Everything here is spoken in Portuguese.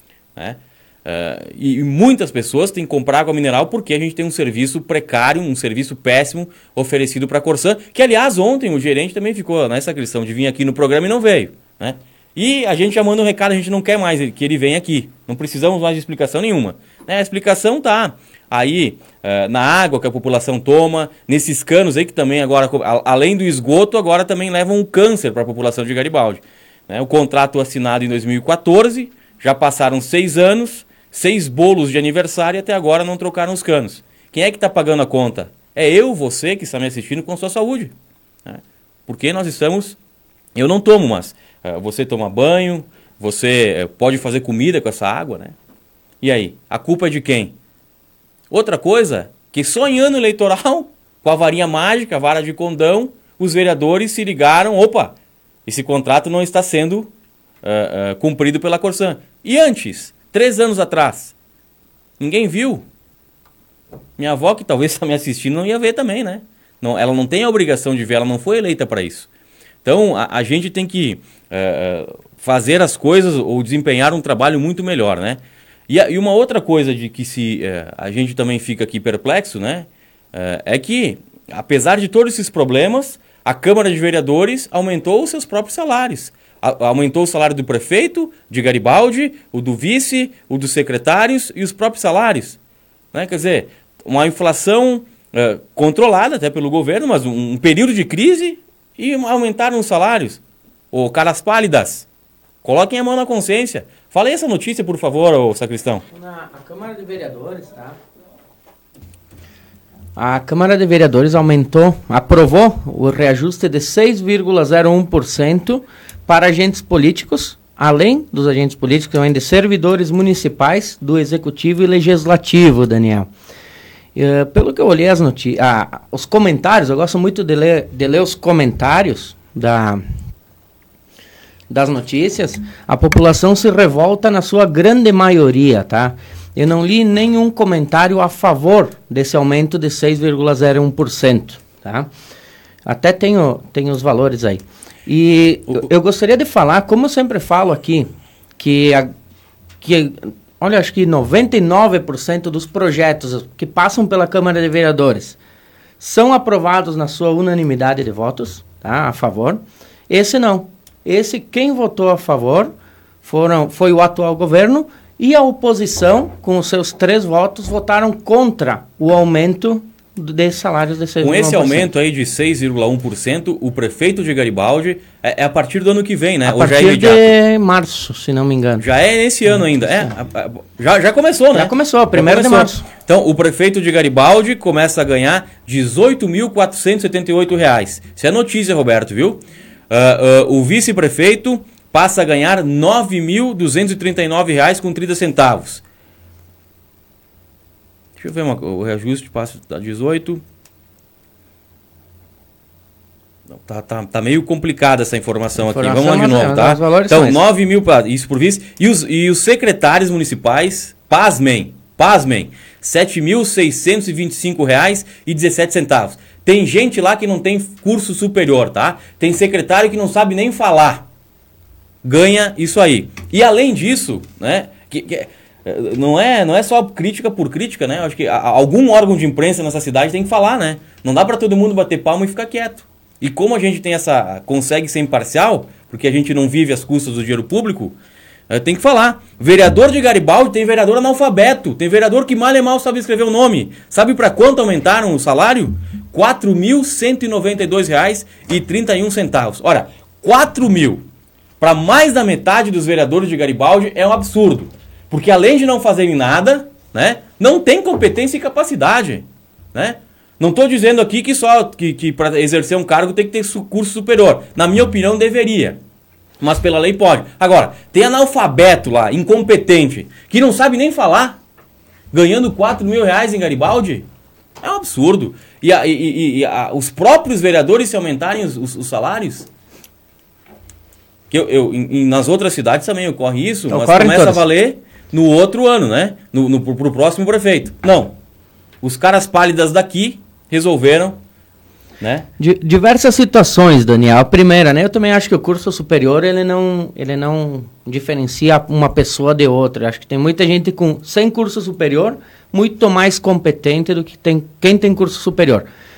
Né? Uh, e, muitas pessoas têm que comprar água mineral porque a gente tem um serviço precário, um serviço péssimo oferecido para a Corsan, que aliás ontem o gerente também ficou nessa questão de vir aqui no programa e não veio. Né? E a gente já manda um recado, a gente não quer mais que ele venha aqui. Não precisamos mais de explicação nenhuma. Né? A explicação tá aí uh, na água que a população toma, nesses canos aí que também agora, além do esgoto, agora também levam um câncer para a população de Garibaldi. Né? O contrato assinado em 2014, já passaram seis anos, seis bolos de aniversário e até agora não trocaram os canos. Quem é que está pagando a conta? É eu, você que está me assistindo com sua saúde. Né? Porque nós estamos. Eu não tomo, mas uh, você toma banho, você uh, pode fazer comida com essa água, né? E aí? A culpa é de quem? Outra coisa, que só em ano eleitoral, com a varinha mágica, a vara de condão, os vereadores se ligaram: opa, esse contrato não está sendo uh, cumprido pela Corsan. E antes? Três anos atrás. Ninguém viu. Minha avó, que talvez está me assistindo, não ia ver também, né? Não, ela não tem a obrigação de ver, ela não foi eleita para isso. Então, a, a, gente tem que uh, fazer as coisas ou desempenhar um trabalho muito melhor, né? E, e uma outra coisa de que se uh, a gente também fica aqui perplexo, né? É que, apesar de todos esses problemas, a Câmara de Vereadores aumentou os seus próprios salários aumentou o salário do prefeito, de Garibaldi, o do vice, o dos secretários e os próprios salários. Né? Quer dizer, uma inflação é, controlada até pelo governo, mas um, um, período de crise e aumentaram os salários. Ô, caras pálidas, coloquem a mão na consciência. Fala aí essa notícia, por favor, ô, sacristão. Na a Câmara de Vereadores, tá? A Câmara de Vereadores aumentou, aprovou o reajuste de 6,01% para agentes políticos, além dos agentes políticos, de servidores municipais do Executivo e Legislativo, Daniel. Uh, pelo que eu olhei as notícias, ah, os comentários, eu gosto muito de ler, de ler os comentários da, das notícias, a população se revolta na sua grande maioria, tá? Eu não li nenhum comentário a favor desse aumento de 6,01%, tá? Até tenho, tenho os valores aí. E o, eu gostaria de falar, como eu sempre falo aqui, que, a, que olha, acho que 99% dos projetos que passam pela Câmara de Vereadores são aprovados na sua unanimidade de votos, tá, a favor. Esse não. Esse, quem votou a favor foram, foi o atual governo e a oposição, com os seus três votos, votaram contra o aumento de salários de 6,1%. Com esse aumento aí de 6,1%, o prefeito de Garibaldi é, é, a partir do ano que vem, né? A Ou partir é de março, se não me engano. Já é nesse ano ainda. É, já, já começou, né? Já começou, primeiro de março. Então, o prefeito de Garibaldi começa a ganhar R$ 18.478. Isso é notícia, Roberto, viu? Uh, uh, o vice-prefeito passa a ganhar R$ 9.239,30. Deixa eu ver uma, o reajuste passa a 18. Não, tá, tá, tá meio complicada essa informação, informação aqui. Vamos lá de novo, tá? Então, 9 mil, isso por vice. E os, e os secretários municipais, pasmem, pasmem, R$ 7.625,17. Tem gente lá que não tem curso superior, tá? Tem secretário que não sabe nem falar. Ganha isso aí. E além disso, né? Que, que, não é, não é só crítica por crítica, né? Acho que algum órgão de imprensa nessa cidade tem que falar, né? Não dá para todo mundo bater palma e ficar quieto. E como a gente tem essa consegue ser imparcial, porque a gente não vive às custas do dinheiro público, é, tem que falar. Vereador de Garibaldi tem vereador analfabeto, tem vereador que mal e mal sabe escrever o nome. Sabe para quanto aumentaram o salário? R$ 4.192,31. Ora, 4 mil para mais da metade dos vereadores de Garibaldi é um absurdo. Porque além de não fazerem nada, né, não tem competência e capacidade, né? Não estou dizendo aqui que só que, que para exercer um cargo tem que ter curso superior. Na minha opinião, deveria. Mas pela lei pode. Agora, tem analfabeto lá, incompetente, que não sabe nem falar, ganhando 4 mil reais em Garibaldi. É um absurdo. E, a, e, e, e a, os próprios vereadores se aumentarem os, os, os salários. Que eu, eu em, nas outras cidades também ocorre isso, mas começa a valer no outro ano, né? No, no, pro próximo prefeito. Não. Os caras pálidas daqui resolveram né? Diversas situações, Daniel. A primeira, né? Eu também acho que o curso superior ele não, ele não diferencia uma pessoa de outra. Eu acho que tem muita gente com sem curso superior muito mais competente do que tem quem tem curso superior.